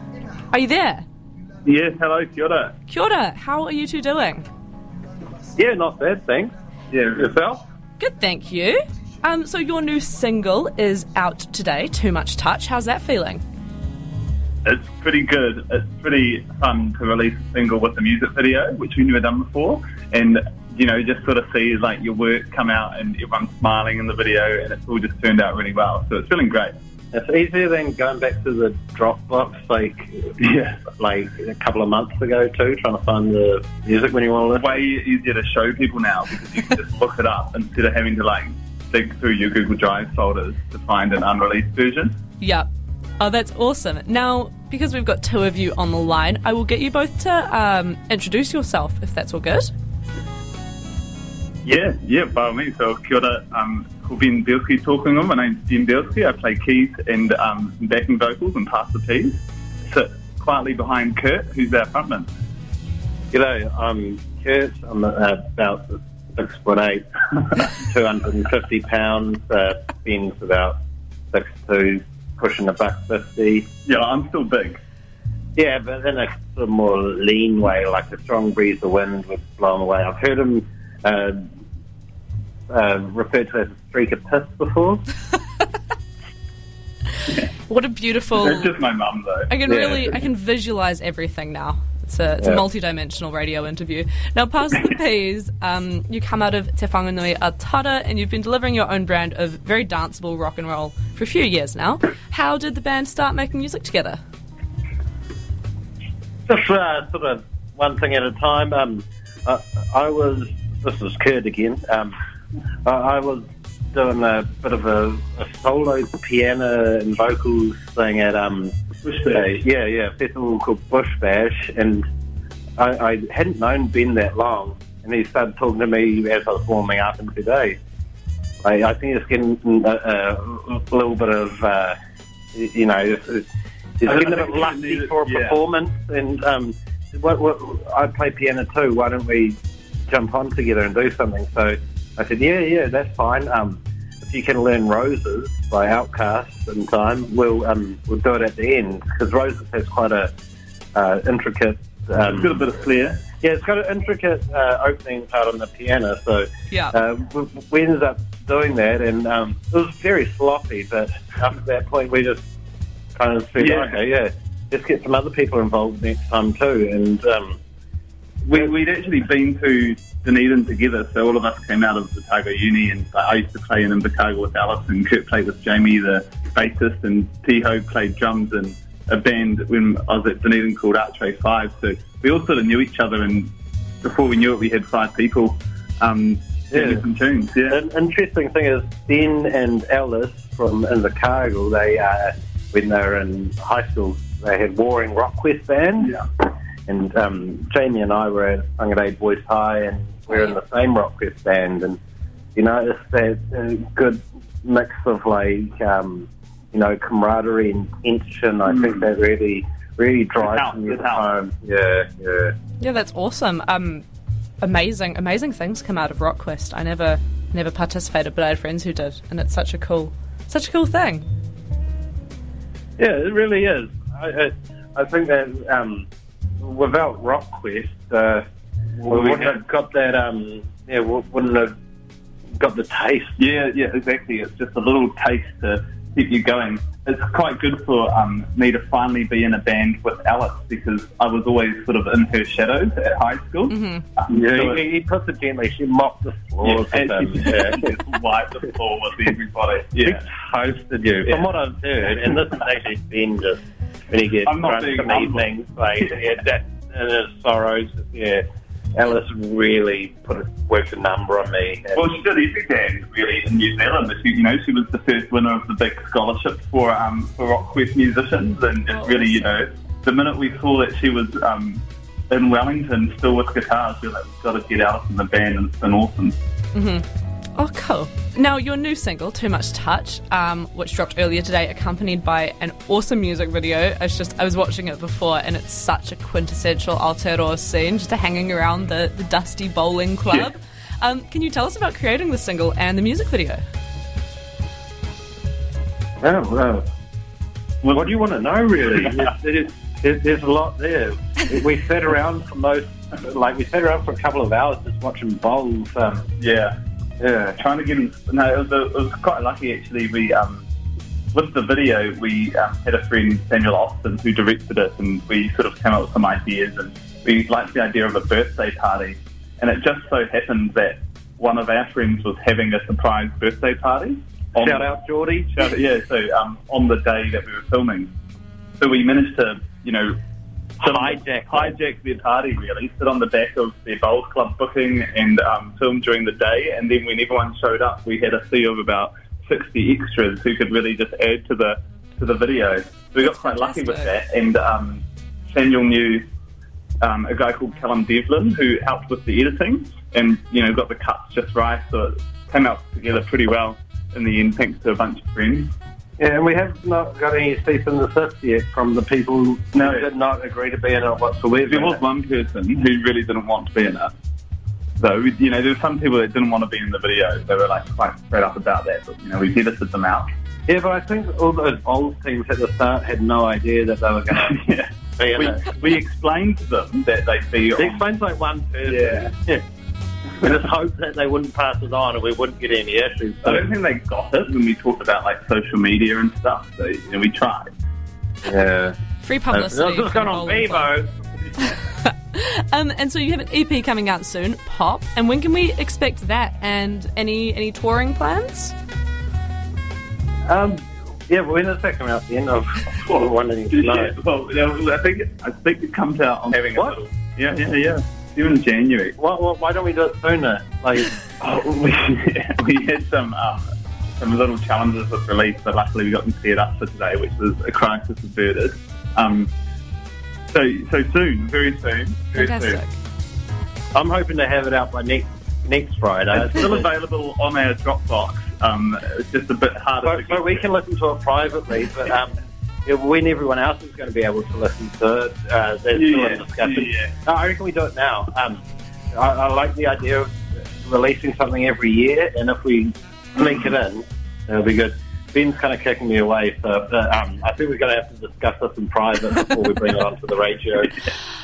Are you there? Yes, hello, kia ora. Kia ora, how are you two doing? Yeah, not bad, thanks. Yeah, yourself? Good, thank you. Um, so your new single is out today, Too Much Touch. How's that feeling? It's pretty good. It's pretty fun to release a single with a music video, which we've never done before. And, you know, just sort of see like your work come out and everyone's smiling in the video and it's all just turned out really well. So it's feeling great. It's easier than going back to the Dropbox like Yeah. like a couple of months ago too, trying to find the music when you want to listen. Way easier to show people now because you can just look it up instead of having to like dig through your Google Drive folders to find an unreleased version. Yep. Oh, that's awesome. Now, because we've got two of you on the line, I will get you both to um, introduce yourself, if that's all good. Yeah, yeah, by all means. So, kia ora, um, called Ben Bielski talking on. My name's Ben Bielski. I play keys and um, backing vocals and pass the peas. Sit quietly behind Kurt, who's our frontman. G'day, I'm Kurt. I'm uh, about six foot eight, two hundred and fifty pounds. Uh, Ben's about six two, pushing a buck fifty. Yeah, I'm still big. Yeah, but in a sort of more lean way, like a strong breeze of wind would blow him away. I've heard him uh, uh, referred to as a streak of piss before. What a beautiful. It's just my mum, though. I can Yeah. really, I can visualize everything now. It's a, it's a multi-dimensional radio interview. Now, Pass the peas, um, you come out of Te Whanganui-a-Tara, and you've been delivering your own brand of very danceable rock and roll for a few years now. How did the band start making music together? Just uh, sort of one thing at a time. Um, I, I was, this is Kurt again. Um, I, I was doing a bit of a, a solo piano and vocals thing at um, a, yeah, yeah, a festival called Bush Bash, and I, I hadn't known Ben that long, and he started talking to me as I was warming up, and said, "Hey, I, I think it's getting a, a, a little bit of, uh, you know, it's, it's getting a bit needed- for a yeah. performance, and um, what, what, I play piano too. Why don't we jump on together and do something?" So I said, "Yeah, yeah, that's fine. Um, you can learn Roses by OutKast in time, we'll um, we'll do it at the end because Roses has quite a uh, intricate." Um, It's got a bit of flair. yeah, it's got an intricate uh, opening part on the piano, so Yeah. uh, we, we ended up doing that, and um, it was very sloppy. But after that point, we just kind of said, Yeah. "Okay, yeah, let's get some other people involved next time too." And um, We, we'd actually been to Dunedin together, so all of us came out of Otago Uni, and I used to play in Invercargill with Alice, and Kurt played with Jamie, the bassist, and Tiho played drums in a band when I was at Dunedin called Archway 5. So we all sort of knew each other, and before we knew it, we had five people um, Yeah. some tunes. Yeah. an interesting thing is Ben and Alice from Invercargill, they uh, when they were in high school, they had Warring Rockquest band. Yeah. And um, Jamie and I were at Whangarei Boys High, and we we're in the same Rockquest band. And you know, it's that uh, good mix of like, um, you know, camaraderie and tension. I think that really, really drives helps, me it helps. home. Yeah, yeah. Yeah, that's awesome. Um, amazing, amazing things come out of RockQuest. I never, never participated, but I had friends who did, and it's such a cool, such a cool thing. Yeah, it really is. I, I, I think that um, without RockQuest, uh, we we wouldn't have got that. Um, yeah, we wouldn't have got the taste. Yeah, yeah, exactly. It's just a little taste to keep you going. It's quite good for um, me to finally be in a band with Alice because I was always sort of in her shadows at high school. Um, Yeah, so he, he puts it gently. She mopped the yeah, floors and with she him. Yeah. just wiped the floor with everybody. He Yeah. toasted you. Yeah. From what I've heard, and this has actually been just when he gets I'm not drunk being some humble. evenings, like yeah, that and his sorrows. Yeah, Alice really put a, worked a number on me. And, Well, she did every band really in New Zealand. She, you know, she was the first winner of the big scholarship for um, for RockQuest musicians, and Oh, it really, you know, the minute we saw that she was um, in Wellington, still with guitars, we were like, we've got to get Alice in the band, and it's been awesome. Oh, cool. Now, your new single, Too Much Touch, um, which dropped earlier today, accompanied by an awesome music video. I was just, I was watching it before, and it's such a quintessential Aotearoa scene, just hanging around the, the dusty bowling club. Um, can you tell us about creating the single and the music video? Oh, well, well, what do you want to know, really? There's, there's, there's, there's a lot there. We sat around for most, like, we sat around for a couple of hours just watching bowls. Um, Yeah. Yeah. trying to get him. No, it was, it was quite lucky actually. We um, with the video, we um, had a friend Samuel Austin who directed it, and we sort of came up with some ideas, and we liked the idea of a birthday party, and it just so happened that one of our friends was having a surprise birthday party. on- Shout out, Geordie. Shout out, yeah. So um, on the day that we were filming, so we managed to, you know, on- Hijack. hijack their party really, sit on the back of their bowls club booking and um, film during the day. And then when everyone showed up, we had a sea of about sixty extras who could really just add to the to the video. So we got That's quite lucky with that. And um, Samuel knew um, a guy called Callum Devlin who helped with the editing and you know got the cuts just right, so it came out together pretty well in the end, thanks to a bunch of friends. Yeah, and we have not got any cease and desist yet from the people No. who did not agree to be in it whatsoever. There was one person who really didn't want to be in it. So, you know, there were some people that didn't want to be in the video. They were like quite straight up about that. But, you know, we edited them out. Yeah, but I think all those old teams at the start had no idea that they were going to yeah. be in We, it. we explained to them that they'd be It on. explains like one person. Yeah. We just hoped that they wouldn't pass it on and we wouldn't get any issues. I don't think they got it when we talked about like social media and stuff. So, you know, we tried. Yeah. Free This publicity. is from going on Bowling Club. Vivo. Um, and so you have an EP coming out soon, Pop. And when can we expect that? And any any touring plans? Um, yeah, when does that come out? The end of wanting to know. Yeah, well, yeah, I think it, I think it comes out on having What? a little. Yeah, yeah, yeah. Even January. Why, why, why don't we do it sooner? Like, Oh, we, we had some um, some little challenges with release, but luckily we got them cleared up for today, which was a crisis averted. Um, so so soon, very soon, very Fantastic. soon. I'm hoping to have it out by next next Friday. It's still available on our Dropbox. Um, it's just a bit harder But, to so get. we can listen to it privately, but um, yeah, when everyone else is going to be able to listen to it, uh, there's still Yeah, a discussion. yeah. No, I reckon we do it now. Um, I, I like the idea of releasing something every year, and if we sneak it in, it'll be good. Ben's kind of kicking me away, so uh, um, I think we're going to have to discuss this in private before we bring it onto the radio.